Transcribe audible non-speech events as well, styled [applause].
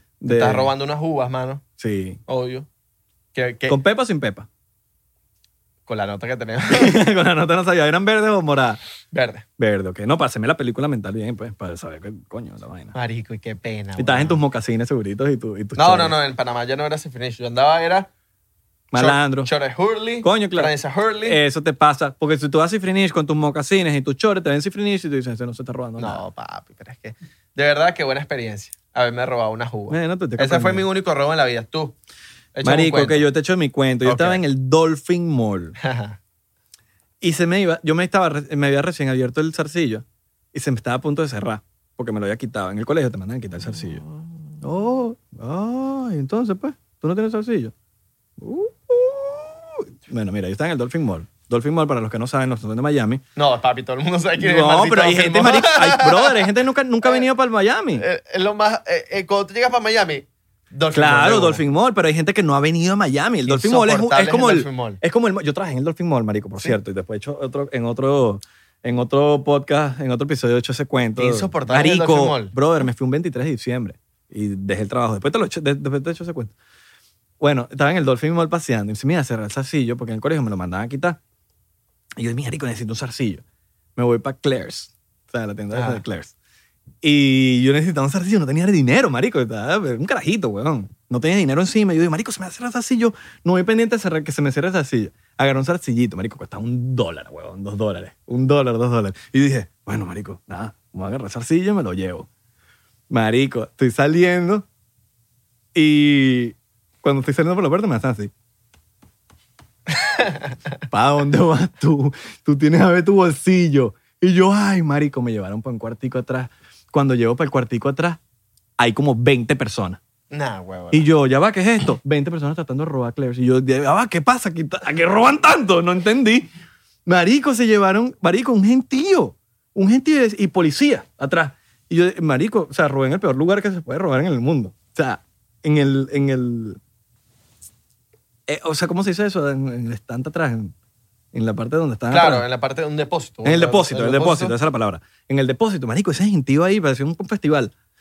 de Te estás robando unas uvas, mano, Sí. obvio. Que, que- ¿Con con, pepa o sin pepa? [laughs] la nota que tenemos. Con la nota no sabía, ¿eran verdes o moradas? Verde. Verde, ok. No, paseme la película mental bien, pues, para saber qué coño la vaina. Marico, y qué pena. y estás en weón. tus mocasines seguritos y, tu, y tus No, chores. no, no, en Panamá ya no era ese finish. Yo andaba, era... Malandro. Chores Hurley. Coño, claro. Eh, Francia Hurley. Eso te pasa. Porque si tú vas a Cifrinish con tus mocasines y tus chores, te ven Cifrinish y tú dices, "Ese no se está robando nada. No, pues. papi, pero es que. De verdad, qué buena experiencia. Haberme robado una jugo. Bueno, tú te Ese fue compras mi único robo en la vida. Tú. échame un Marico, cuento. que yo te echo mi cuento. Yo Ok. estaba en el Dolphin Mall Ajá. y se me iba, yo me estaba, re- me había recién abierto el zarcillo y se me estaba a punto de cerrar porque me lo había quitado. En el colegio te mandan a quitar el zarcillo. Oh, ah, y entonces pues, tú no tienes zarcillo. Uh, uh. Bueno, mira, yo estaba en el Dolphin Mall. Dolphin Mall, para los que no saben, los que son de Miami. [laughs] No, papi, todo el mundo [laughs] sabe quién es No, Marcito pero hay gente, Afirmo. marico, hay, [laughs] brother, hay gente que nunca, nunca ha venido para el Miami. Eh, Es lo más. eh, eh, cuando tú llegas para Miami, Dolphin Mall de Claro, una. Dolphin Mall, pero hay gente que no ha venido a Miami. El Dolphin Mall es, un- Insoportable es como es el el, Dolphin Mall. es como el yo trabajé en el Dolphin Mall, marico, por Sí. cierto, y después he hecho otro en otro en otro podcast, en otro episodio he hecho ese cuento. Insoportable el marico, Dolphin Mall. brother, me fui un 23 de diciembre y dejé el trabajo. Después te lo he hecho, de- después te he hecho ese cuento. Bueno, estaba en el Dolphin Mall paseando y me dice, mira, cerrar el zarcillo porque en el colegio me lo mandaban a quitar. Y yo, mira, rico, necesito un zarcillo. Me voy para Claire's, o sea, la tienda esa Ah. de Claire's. Y yo necesitaba un zarcillo, no tenía dinero, marico. estaba Un carajito, weón. No tenía dinero encima. Y yo digo, marico, se me va a cerrar el zarcillo. No voy pendiente de cerrar, que se me cierre el zarcillo. Agarré un zarcillito, marico, costaba un dólar, weón. Dos dólares. Un dólar, dos dólares. Y dije, bueno, marico, nada, voy a agarrar el zarcillo y me lo llevo. Marico, estoy saliendo y cuando estoy saliendo por la puerta me hacen así. [laughs] ¿Para dónde vas tú? Tú tienes a ver tu bolsillo. Y yo, ay, marico, me llevaron para un cuartico atrás. Cuando llego para el cuartico atrás, hay como 20 personas. Nah, huevo. Y yo, ya va, ¿qué es esto? 20 personas tratando de robar Claire's. Y yo, ya va, ¿qué pasa? ¿Qué ta- ¿A qué roban tanto? No entendí. Marico, se llevaron, marico, un gentío. Un gentío y policía atrás. Y yo, marico, o sea, robé en el peor lugar que se puede robar en el mundo. O sea, en el, en el... eh, o sea, ¿cómo se dice eso? En, en el stand atrás, en, en la parte donde están Claro, atrás. en la parte de un depósito. En el depósito, en el depósito, esa es la palabra. En el depósito, marico, ese gentío ahí, parecía un festival.